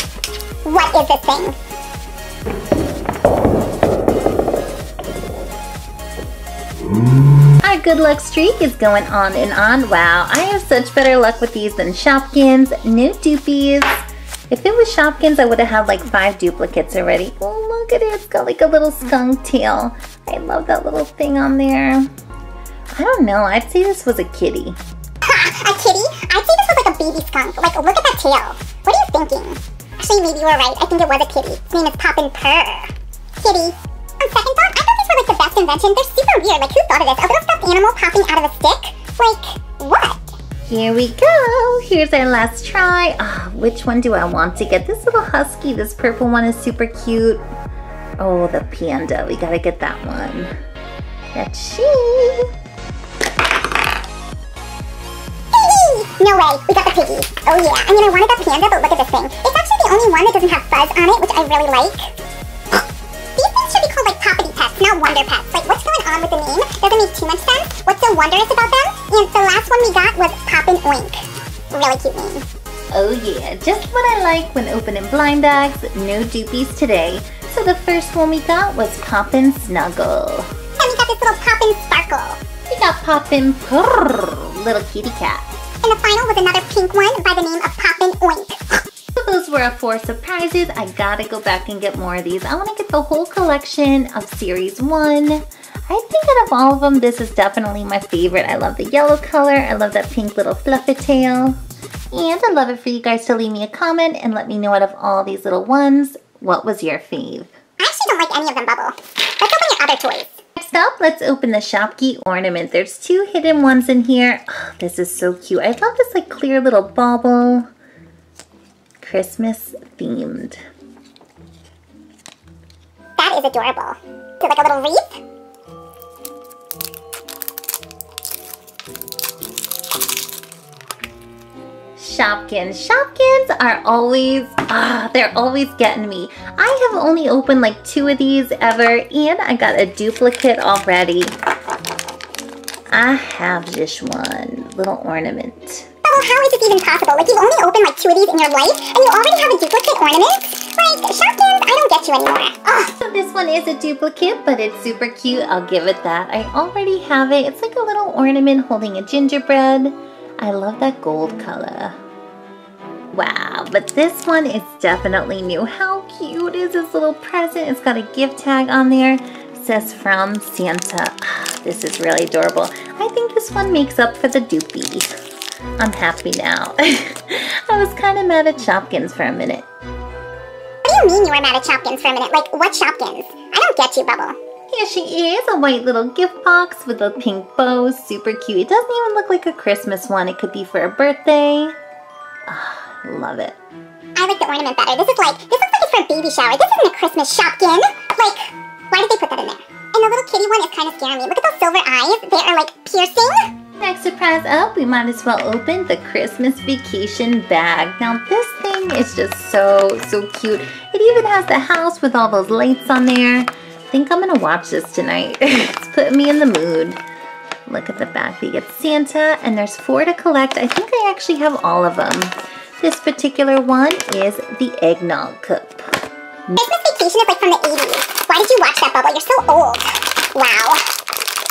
what is this thing? Our good luck streak is going on and on. Wow, I have such better luck with these than Shopkins. No dupies. If it was Shopkins, I would have had like five duplicates already. Oh, look at it. It's got like a little skunk tail. I love that little thing on there. I don't know. I'd say this was a kitty. a kitty? I'd say this was like a baby skunk. Like, look at that tail. What are you thinking? Actually, maybe you were right. I think it was a kitty. Its name is Poppin Purr. Kitty. On second thought, I thought these were like the best invention. They're super weird. Like, who thought of this? A little stuffed animal popping out of a stick? Like, what? Here we go. Here's our last try. Oh, which one do I want to get? This little husky, this purple one is super cute. Oh, the panda. We gotta get that one. That's she. No way, we got the piggy. Oh yeah, I mean I wanted the panda, but look at this thing. It's actually the only one that doesn't have fuzz on it, which I really like. These things should be called like poppity pets, not wonder pets. Like what's going on with the name? Doesn't make too much sense. What's so wondrous about them? And the last one we got was Poppin Oink. Really cute name. Oh yeah, just what I like when opening blind bags. No dupies today. So the first one we got was Poppin Snuggle. And we got this little Poppin Sparkle. We got Poppin Purr, little kitty cat. And the final was another pink one by the name of Poppin Oink. Those were our four surprises. I gotta go back and get more of these. I wanna get the whole collection of series one. I think out of all of them, this is definitely my favorite. I love the yellow color. I love that pink little fluffy tail. And I'd love it for you guys to leave me a comment and let me know out of all these little ones, what was your fave? I actually don't like any of them, Bubble. Let's open your other toys. Let's open the Shopkey ornament. There's two hidden ones in here. Oh, this is so cute. I love this like clear little bauble. Christmas themed. That is adorable. It like a little wreath? Shopkins. Shopkins are always, ah, they're always getting me. I have only opened like two of these ever and I got a duplicate already. I have this one, little ornament. How is this even possible? Like, you've only opened like two of these in your life, and you already have a duplicate ornament? Like, Shopkins, I don't get you anymore. Oh, So this one is a duplicate, but it's super cute. I'll give it that. I already have it. It's like a little ornament holding a gingerbread. I love that gold color. Wow, but this one is definitely new. How cute is this little present? It's got a gift tag on there. It says from Santa. This is really adorable. I think this one makes up for the doopy. I'm happy now. I was kind of mad at Shopkins for a minute. what do you mean you were mad at Shopkins for a minute? Like, what Shopkins? I don't get you, Bubble. Here she is, a white little gift box with a pink bow, super cute. It doesn't even look like a Christmas one. It could be for a birthday. Ah, love it. I like the ornament better. This is like, this looks like it's for a baby shower. This isn't a Christmas Shopkin. Like, why did they put that in there? And the little kitty one is kind of scaring me. Look at those silver eyes. They are like piercing. Next surprise up, we might as well open the Christmas vacation bag. Now this thing is just so, so cute. It even has the house with all those lights on there. I think I'm gonna watch this tonight. it's putting me in the mood. Look at the back. We get Santa, and there's four to collect. I think I actually have all of them. This particular one is the eggnog cup. Christmas Vacation is like from the 80s. Why did you watch that, Bubble? You're so old. Wow.